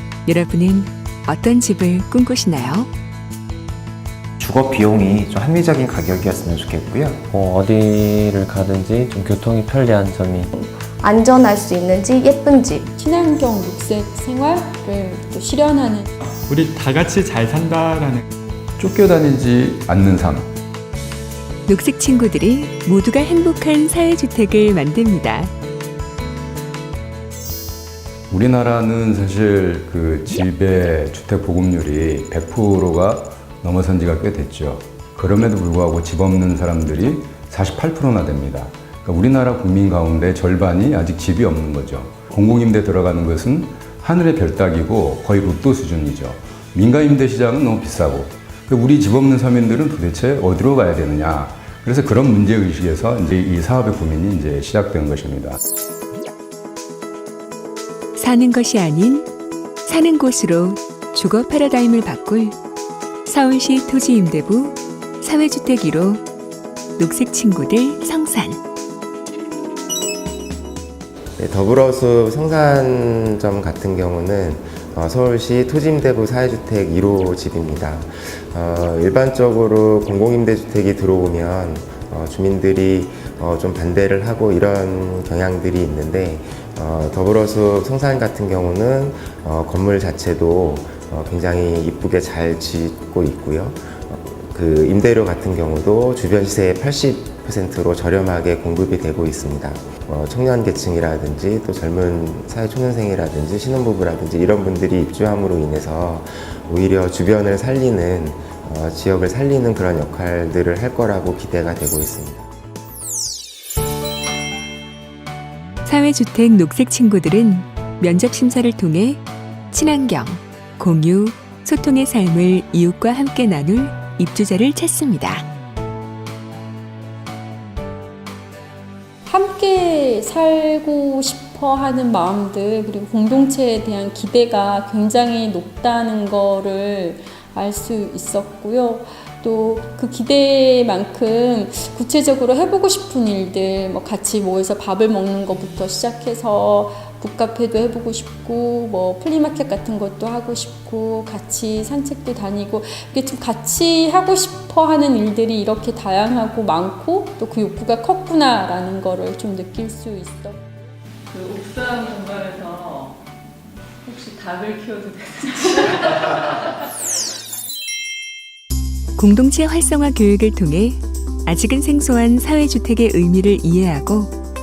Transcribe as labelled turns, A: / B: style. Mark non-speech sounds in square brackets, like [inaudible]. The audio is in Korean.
A: 여러분은 어떤 집을 꿈꾸시나요?
B: 주거 비용이 좀 합리적인 가격이었으면 좋겠고요.
C: 뭐 어디를 가든지 좀 교통이 편리한 점이
D: 안전할 수 있는 집, 예쁜 집.
E: 친환경 녹색 생활을 또 실현하는
F: 우리 다 같이 잘 산다라는
G: 쫓겨다니지 않는 삶.
A: 녹색 친구들이 모두가 행복한 사회주택을 만듭니다.
G: 우리나라는 사실 그 집의 주택 보급률이 100%가 넘어선 지가 꽤 됐죠. 그럼에도 불구하고 집 없는 사람들이 48%나 됩니다. 그러니까 우리나라 국민 가운데 절반이 아직 집이 없는 거죠. 공공임대 들어가는 것은 하늘의 별 따기고 거의 로또 수준이죠. 민간임대 시장은 너무 비싸고 그 우리 집 없는 서민들은 도대체 어디로 가야 되느냐. 그래서 그런 문제 의식에서 이제 이 사업의 고민이 이제 시작된 것입니다.
A: 사는 것이 아닌 사는 곳으로 주거 패러다임을 바꿀 서울시 토지임대부 사회주택 1호 녹색 친구들 성산
H: 네, 더불어숲 성산점 같은 경우는 어, 서울시 토지임대부 사회주택 1호 집입니다. 어, 일반적으로 공공임대주택이 들어오면 어, 주민들이 어, 좀 반대를 하고 이런 경향들이 있는데 어, 더불어숲 성산 같은 경우는 어, 건물 자체도 어, 굉장히 이쁘게 잘 짓고 있고요. 그 임대료 같은 경우도 주변 시세의 80%로 저렴하게 공급이 되고 있습니다. 어, 청년 계층이라든지 또 젊은 사회 초년생이라든지 신혼부부라든지 이런 분들이 입주함으로 인해서 오히려 주변을 살리는 어, 지역을 살리는 그런 역할들을 할 거라고 기대가 되고 있습니다.
A: 사회주택 녹색 친구들은 면접 심사를 통해 친환경, 공유, 소통의 삶을 이웃과 함께 나눌 입주자를 찾습니다.
E: 함께 살고 싶어 하는 마음들 그리고 공동체에 대한 기대가 굉장히 높다는 거를 알 수 있었고요. 또 그 기대만큼 구체적으로 해보고 싶은 일들, 뭐 같이 모여서 밥을 먹는 것부터 시작해서 북카페도 해보고 싶고, 뭐 플리마켓 같은 것도 하고 싶고, 같이 산책도 다니고, 이게 좀 같이 하고 싶어 하는 일들이 이렇게 다양하고 많고, 또 그 욕구가 컸구나라는 거를 좀 느낄 수 있어.
I: 그 옥상 공간에서 혹시 닭을 키워도 되는지 [laughs]
A: 공동체 활성화 교육을 통해 아직은 생소한 사회주택의 의미를 이해하고